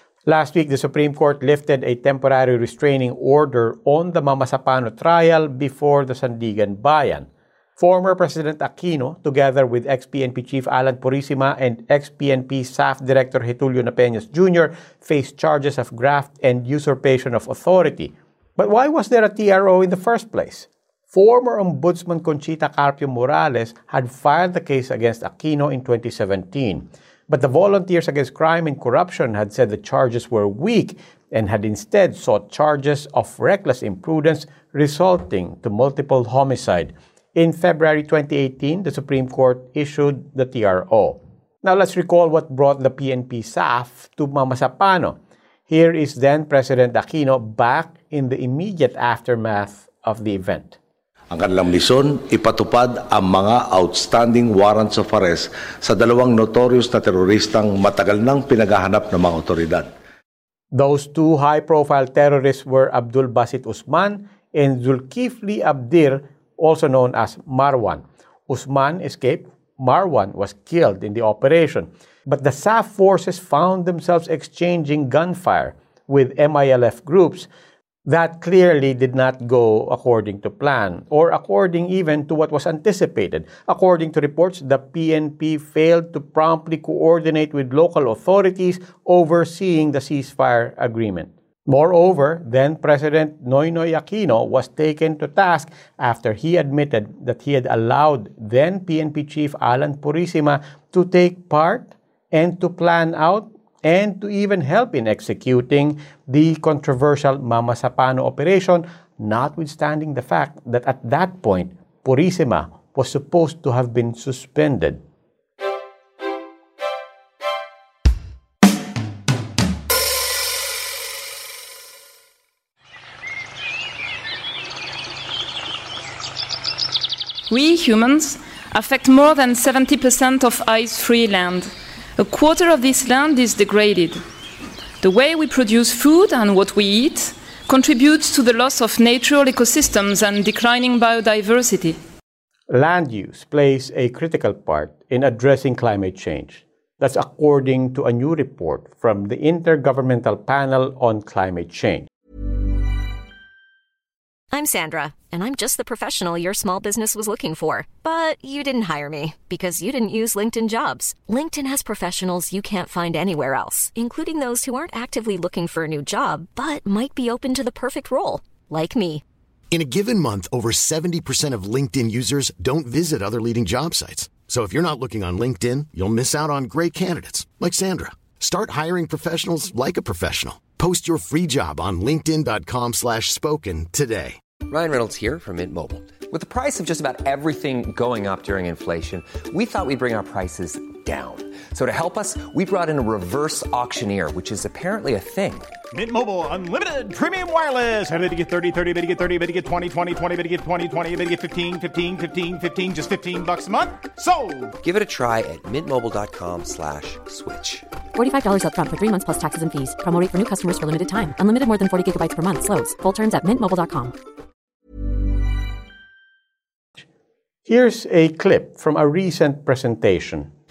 Last week, the Supreme Court lifted a temporary restraining order on the Mamasapano trial before the Sandiganbayan. Former President Aquino, together with ex-PNP Chief Alan Purisima and ex-PNP SAF Director Getulio Napeñas Jr., faced charges of graft and usurpation of authority. But why was there a TRO in the first place? Former Ombudsman Conchita Carpio Morales had filed the case against Aquino in 2017, but the Volunteers Against Crime and Corruption had said the charges were weak and had instead sought charges of reckless imprudence resulting to multiple homicide. In February 2018, the Supreme Court issued the TRO. Now let's recall what brought the PNP SAF to Mama Mamasapano. Here is then President Aquino back in the immediate aftermath of the event. Ang kanilang misyon, ipatupad ang mga outstanding warrants of arrest sa dalawang notorious na teroristang matagal nang pinaghahanap ng mga otoridad. Those two high-profile terrorists were Abdul Basit Usman and Zulkifli Abdir, also known as Marwan. Usman escaped. Marwan was killed in the operation. But the SAF forces found themselves exchanging gunfire with MILF groups that clearly did not go according to plan or according even to what was anticipated. According to reports, the PNP failed to promptly coordinate with local authorities overseeing the ceasefire agreement. Moreover, then President Noynoy Aquino was taken to task after he admitted that he had allowed then PNP Chief Alan Purisima to take part and to plan out and to even help in executing the controversial Mamasapano operation, notwithstanding the fact that at that point, Purisima was supposed to have been suspended. We humans affect more than 70% of ice free land a quarter of this land is degraded. The way we produce food and what we eat contributes to the loss of natural ecosystems and declining biodiversity. Land use plays a critical part in addressing climate change. That's according to a new report from the Intergovernmental Panel on Climate Change. I'm Sandra, and I'm just the professional your small business was looking for. But you didn't hire me because you didn't use LinkedIn jobs. LinkedIn has professionals you can't find anywhere else, including those who aren't actively looking for a new job but might be open to the perfect role, like me. In a given month, over 70% of LinkedIn users don't visit other leading job sites. So if you're not looking on LinkedIn, you'll miss out on great candidates like Sandra. Start hiring professionals like a professional. Post your free job on linkedin.com/spoken today. Ryan Reynolds here from Mint Mobile. With the price of just about everything going up during inflation, we thought we'd bring our prices down. So to help us, we brought in a reverse auctioneer, which is apparently a thing. Mint Mobile unlimited premium wireless. Ready to get 30, 30, bit to get 30, bit to get 20, 20, 20, bit to get 20, 20, bit to get 15, 15, 15, 15 just 15 bucks a month. So, Give it a try at mintmobile.com/switch. slash $45 up front for 3 months plus taxes and fees. Promo rate for new customers for limited time. Unlimited more than 40 gigabytes per month slows. Full terms at mintmobile.com. Here's a clip from a recent presentation.